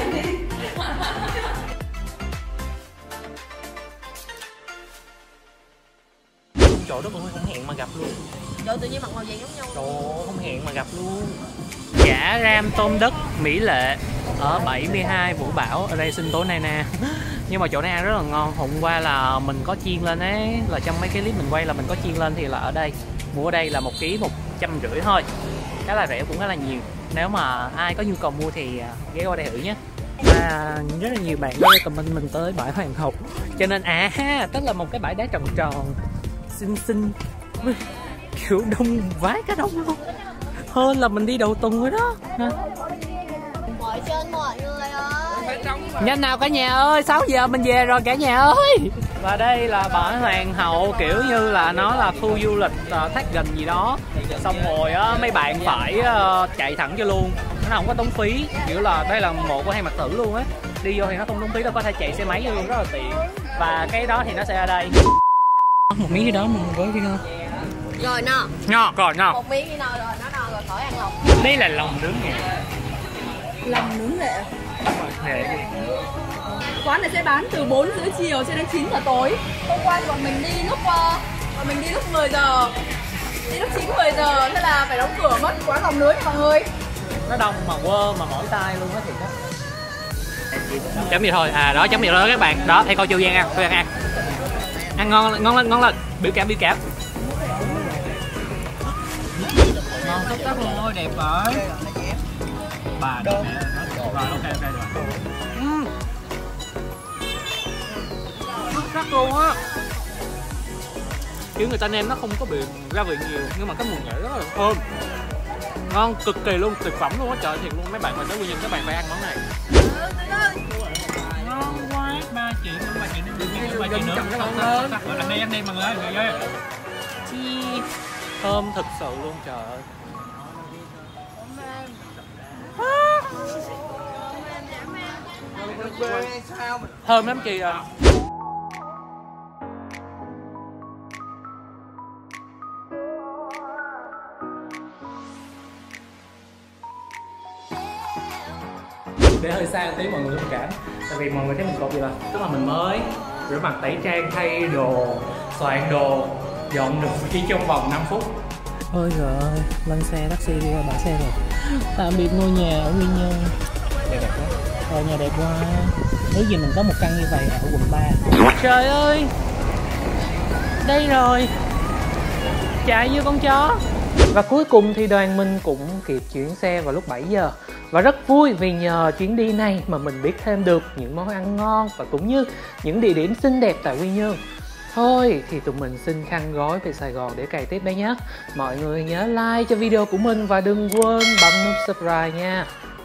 chỗ đó cũng không hẹn mà gặp luôn. Trời tự nhiên mặc màu vàng giống nhau Trời ơi, không hẹn mà gặp luôn. Chả ram tôm đất Mỹ Lệ Ở 72 Vũ Bảo Ở đây sinh tố nay nè. Nhưng mà chỗ này ăn rất là ngon. Hôm qua là mình có chiên lên ấy. Là trong mấy cái clip mình quay là mình có chiên lên Thì là ở đây. Mua ở đây là một ký một trăm rưỡi thôi Khá là rẻ cũng khá là nhiều. Nếu mà ai có nhu cầu mua thì à, ghé qua đây thử nhé. À, rất là nhiều bạn có comment mình tới bãi Hoàng Học Cho nên à ha, tức là một cái bãi đá tròn tròn Xinh xinh. Kiểu đông vái cả đông luôn. Hơn là mình đi đầu tuần rồi đó. Mỏi chân mọi người ơi. Nhanh nào cả nhà ơi 6 giờ mình về rồi cả nhà ơi. Và đây là bãi hoàng hậu kiểu như là nó là khu du lịch uh, thác gần gì đó xong rồi á mấy bạn phải ờ, chạy thẳng cho luôn. Nó không có tốn phí kiểu là đây là một của hai mặt tử luôn á. Đi vô thì nó không tốn phí đâu có thể chạy xe máy vô luôn rất là tiện. Và cái đó thì nó sẽ ở đây. Một miếng cái đó mình với đi ngon Rồi nọ ngon còn ngon Một miếng đi nào rồi? Nó no rồi? Khỏi ăn lòng. Đây là lòng nướng nghệ Lòng nướng nghệ nghệ Quán này sẽ bán từ 4 rưỡi chiều cho đến 9 giờ tối. Hôm qua thì bọn mình đi lúc uh, bọn mình đi lúc 10 giờ Đi lúc 9 10 giờ thế là phải đóng cửa mất quán lòng nướng mọi người. Nó đông mà quơ mà mỏi tay luôn á thiệt đó chấm vậy thôi. À đó chấm vậy thôi các bạn. Đó thay coi chu giang ăn. Chu giang ăn. Ăn ngon ngon lên ngon lên. Biểu cảm biểu cảm. Ngon xuất sắc luôn ôi đẹp bởi bà đẹp mẹ rồi ok ok rồi. Xuất sắc luôn á kiểu người ta nêm nó không có bị gia vị nhiều nhưng mà cái mùi nghệ rất là thơm. Ngon cực kỳ luôn tuyệt phẩm luôn á trời thiệt luôn. Mấy bạn mà tới quy nhơn các bạn phải ăn món này. Ngon quá ba chị ba chị đi ba chị nữa. Hơn anh đi anh đi mọi người ơi chi thơm thực sự luôn trời ơi. Thơm lắm chị à để hơi xa tí mọi người thông cảm. Tại vì mọi người thấy mình cột gì là tức là mình mới rửa mặt tẩy trang thay đồ soạn đồ dọn đồ chỉ trong vòng 5 phút. Ôi trời ơi lên xe taxi đi qua bãi xe rồi. Tạm biệt ngôi nhà ở quy nhơn. Đẹp đẹp quá. Ờ nhà đẹp quá. Nếu gì mình có một căn như vậy ở quận 3 trời ơi! Đây rồi. Chạy như con chó và cuối cùng thì đoàn mình cũng kịp chuyển xe vào lúc 7 giờ. Và rất vui vì nhờ chuyến đi này mà mình biết thêm được những món ăn ngon và cũng như những địa điểm xinh đẹp tại Quy Nhơn. Thôi thì tụi mình xin khăn gói về Sài Gòn để cày tiếp đây nhé. Mọi người nhớ like cho video của mình và đừng quên bấm nút subscribe nha.